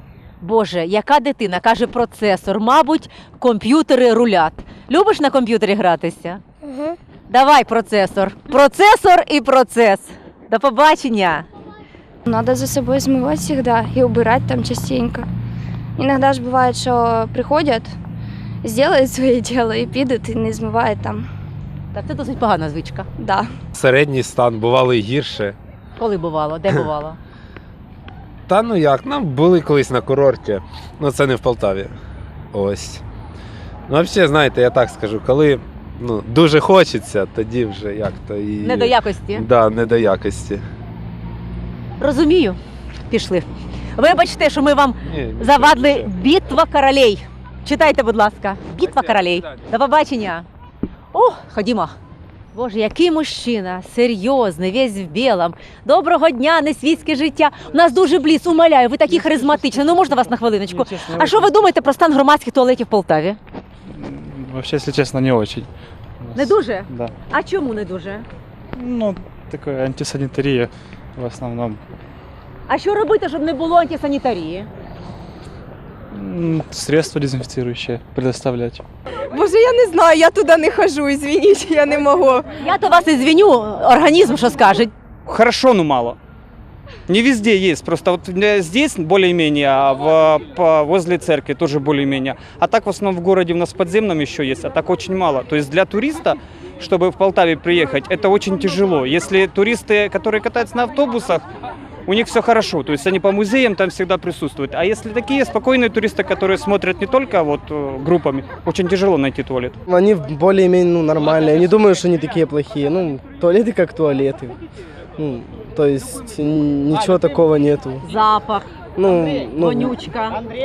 Боже, яка дитина каже процесор, мабуть, комп'ютери рулять. Любиш на комп'ютері гратися? Угу. Давай процесор. Процесор і процес. До побачення. Надо за собой змывать всегда и убирать там частенько. Иногда же бывает, что приходят, сделают своє дело і підуть, і не змивають там. Так це досить погана звичка. Да. Середній стан, бувало і гірше. Коли бувало? Де бувало? Та ну як, нам були колись на курорті, ну це не в Полтаві. Ось. Ну, взагалі, знаєте, я так скажу, коли ну, дуже хочеться, тоді вже як то і. Не до якості. Да, не до якості. Розумію. Пішли. Вибачте, що ми вам Ні, нічого, завадли нічого. битва королей. Читайте, будь ласка. Битва королей. До побачення. О, ходімо. Боже, який мужчина, серйозний, весь в білому. Доброго дня, несвітське життя. У нас дуже бліц, умоляю, ви такі харизматичні. Ну можна вас на хвилиночку? А що ви думаєте про стан громадських туалетів в Полтаві? Вообще, если честно, не очень. Не дуже? Да. А чому не дуже? Ну, такая антисанитария в основном. А що робити, щоб не було антисанітарії? М, Средства дезинфицирующие предоставлять. Боже, я не знаю, я туди не хожу, извиніть, я не можу. Я то вас і звіню, організм що скаже. Хорошо, но мало. Не везде есть, просто вот э, здесь более-менее, а в, по- возле церкви тоже более-менее. А так в основном в городе у нас подземном еще есть, а так очень мало. То есть для туриста, чтобы в Полтаве приехать, это очень тяжело. Если туристы, которые катаются на автобусах, у них все хорошо, то есть они по музеям там всегда присутствуют. А если такие спокойные туристы, которые смотрят не только вот э, группами, очень тяжело найти туалет. Они более-менее ну, нормальные. Не думаю, что они такие плохие. Ну, туалеты как туалеты. Ну, то есть ничего такого нету. Запах. Ну, ну, Вонючка.